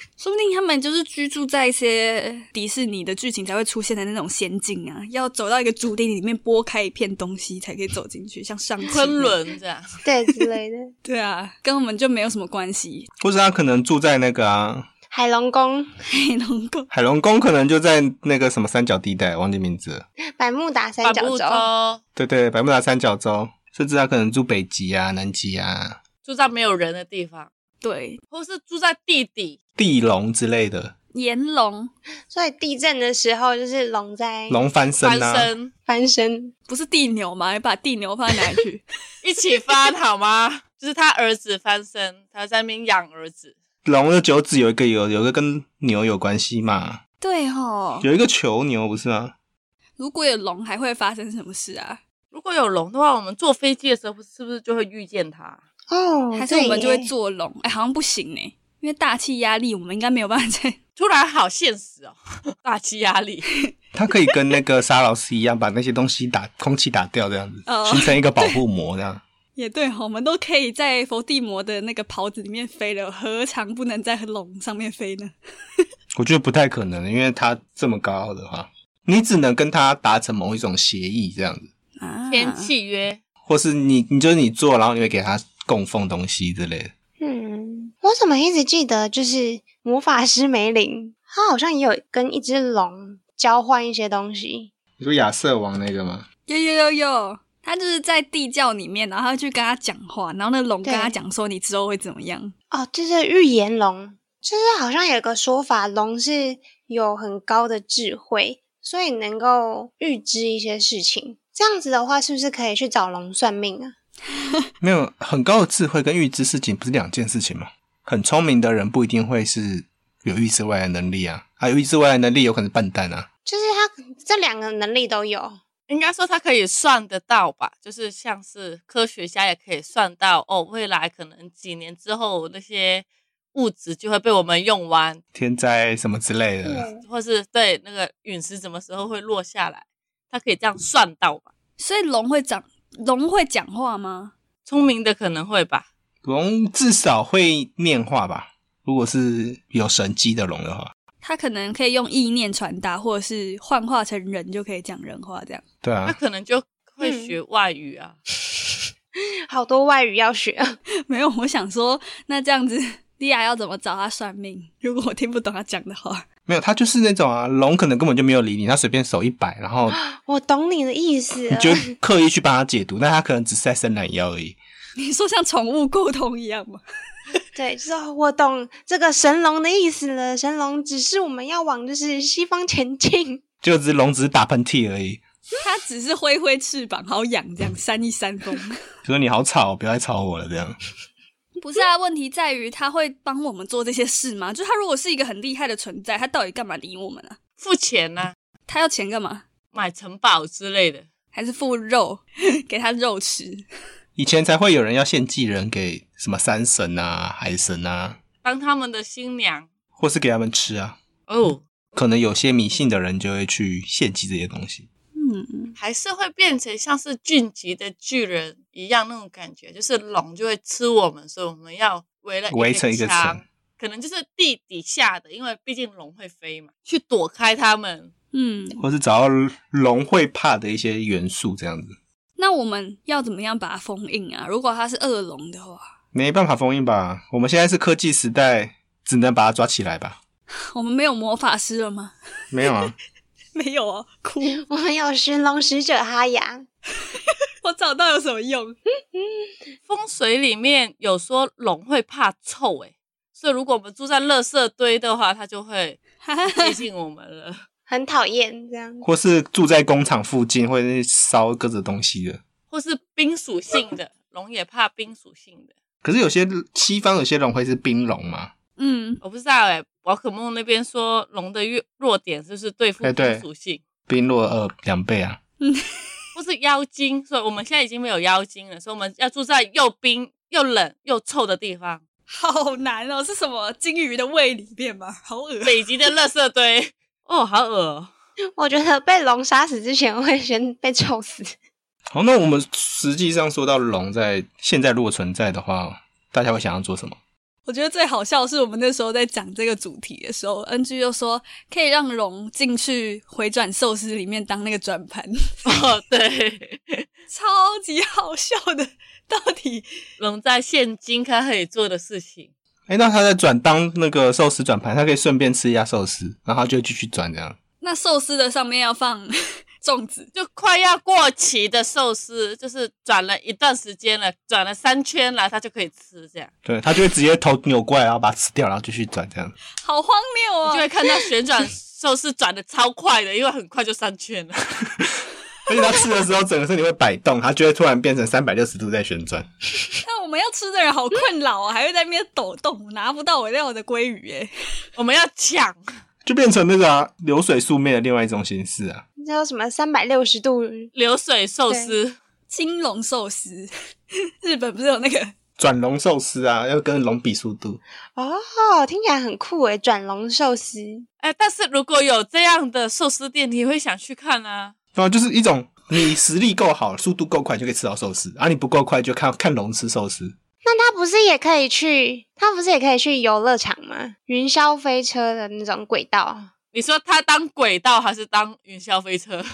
说不定他们就是居住在一些迪士尼的剧情才会出现的那种仙境啊，要走到一个主题里面拨开一片东西才可以走进去，像上期昆。仑这样。对之类的。 对啊，跟我们就没有什么关 系。或者他可能住在那个啊，海龙宫、黑哎龙宫海龙宫可能就在那个什么三角地带，忘记名字了。百慕达 三百角步洲，洲对对，百慕达三角洲，甚至他可能住北极啊、南极啊，住在没有人的地方，对或是住在地底。地龙之类的，炎龙所以地震的时候就是龙在龙翻哎翻身啊，身翻身。不是地牛吗？你把地牛放在哪里去？一起翻好吗？ 就是他儿子翻身，他在那边养儿子。龙的九子有一个有有一个跟牛有关系嘛， 对哦，有一个囚牛不是吗？如果有龙，还会发生什么事啊？如果有龙的话，我们坐飞机的时候是不是就会遇见它？哦，还是我们就会对耶做龙？哎、好像不行呢，因为大气压力，我们应该没有办法在。突然好现实哦， 大气 压力。它可以跟那个沙老师一样，把那些东西打空气打掉，这样子哦形成一个保护膜，这样。也对哦，我们都可以在伏地魔的那个袍子里面飞了，何尝不能在龙上面飞呢？我觉得不太可能，因为他这么高傲的话，你只能跟他达成某一种协议这样子，啊，签契约，或是你你就是你做，然后你会给他供奉东西之类的。嗯，我怎么一直记得就是魔法师梅林，他好像也有跟一只龙交换一些东西。你说亚瑟王那个吗？有有有有，他就是在地窖里面，然后他去跟他讲话，然后那龙跟他对讲说你之后会怎么样。哦，就是预言龙，就是好像有个说法，龙是有很高的智慧，所以能够预知一些事情。这样子的话，是不是可以去找龙算命啊？没有，很高的智慧跟预知事情不是两件事情吗？很聪明的人不一定会是有预知未来的能力啊，啊，有预知未来的能力有可能是笨蛋啊。就是他这两个能力都有，应该说它可以算得到吧，就是像是科学家也可以算到哦，未来可能几年之后那些物质就会被我们用完，天灾什么之类嗯的，或是对那个陨石什么时候会落下来，它可以这样算到吧。所以龙会长，龙会讲话吗？聪明的可能会吧，龙至少会念话吧？如果是有神机的龙的话，他可能可以用意念传达，或者是幻化成人就可以讲人话这样。对他啊，可能就会学外语啊。好多外语要学， 没有，我想说，那这样子，莉亚要怎么找他算命？如果我听不懂他讲的话， 没有，他就是那种啊，龙可能根本就没有理你，他随便手一摆，然后 我懂你的意思你了。就刻意去帮他解读，但他可能只是在伸懒腰而已。你说像宠物沟通一样吗？ 对，就是哦我懂这个神龙的意思了。神龙只是我们要往就是西方前进。就只是龙只是打喷嚏而已，他只是挥挥翅膀，好痒，这样扇一扇风。 就说你好吵，不要再吵我了这样。不是啊，问题在于他会帮我们做这些事吗？就他如果是一个很厉害的存在，他到底干嘛理我们啊？付钱呐、他要钱干嘛？买城堡之类的。还是付肉 给他肉吃？以前才会有人要献祭人给什么山神啊、海神啊，当他们的新娘或是给他们吃啊。哦，可能有些迷信的人就会去献祭这些东西。嗯，还是会变成像是晋级的巨人一样那种感觉，就是龙就会吃我们，所以我们要围了围成一个墙城，可能就是地底下的，因为毕竟龙会飞嘛，去躲开他们。嗯，或是找到龙会怕的一些元素，这样子那我们要怎么样把它封印啊？如果它是恶龙的话， 没办法封印吧？我们现在是科技时代，只能把它抓起来吧？我们没有魔法师了吗？没有啊， 没有哦，哭！我们有神龙使者哈雅， 我找到有什么用？风水里面有说龙会怕臭、欸，所以如果我们住在垃圾堆的话，它就会接近我们了，很讨厌这样。或是住在工厂附近会烧各种东西的。或是冰属性的龙也怕冰属性的。可是有些西方有些龙会是冰龙嘛？ 嗯，我不知道哎、宝可梦那边说龙的弱弱点就是对付哎对冰属性，冰落二两倍啊，或是妖精，所以我们现在已经没有妖精了，所以我们要住在又冰又冷又臭的地方，好难哦，是什么金鱼的胃里面吗？好恶北极的垃圾堆。哦，好恶哦、我觉得被龙杀死之前，我会先被臭死。好，那我们实际上说到龙在现在如果存在的话，大家会想要做什么？我觉得最好笑的是我们那时候在讲这个主题的时候，NG 就说可以让龙进去回转寿司里面当那个转盘， 哦，对，超级好笑的。到底龙在现今它可以做的事情，哎、那他在转当那个寿司转盘，他可以顺便吃一下寿司，然后他就继续转这样。那寿司的上面要放 粽子，就快要过期的寿司，就是转了一段时间了，转了三圈了，它就可以吃，这样对，他就会直接头扭过来，然后把它吃掉，然后继续转这样。好荒谬你就哦！会看到旋转寿司转的超快的，因为很快就三圈了。而且他吃的时候，整个身体会摆动，他就会突然变成三百六十度在旋转。那我们要吃的人好困扰啊，还会在那边抖动，拿不到我要的鲑鱼耶。 我们要抢，就变成那个、啊、流水素面的另外一种形式啊！这叫什么三百六十度？流水寿司，青龙寿司， 日本不是有那个转龙寿司啊，要跟龙比速度，哦，听起来很酷诶，转龙寿司。哎，但是如果有这样的寿司店，你会想去看啊？然后就是一种你实力够好，速度够快就可以吃到寿司，而、啊、你不够快就看看龙吃寿司。那他不是也可以去？他不是也可以去游乐场吗？云霄飞车的那种轨道，你说他当轨道还是当云霄飞车？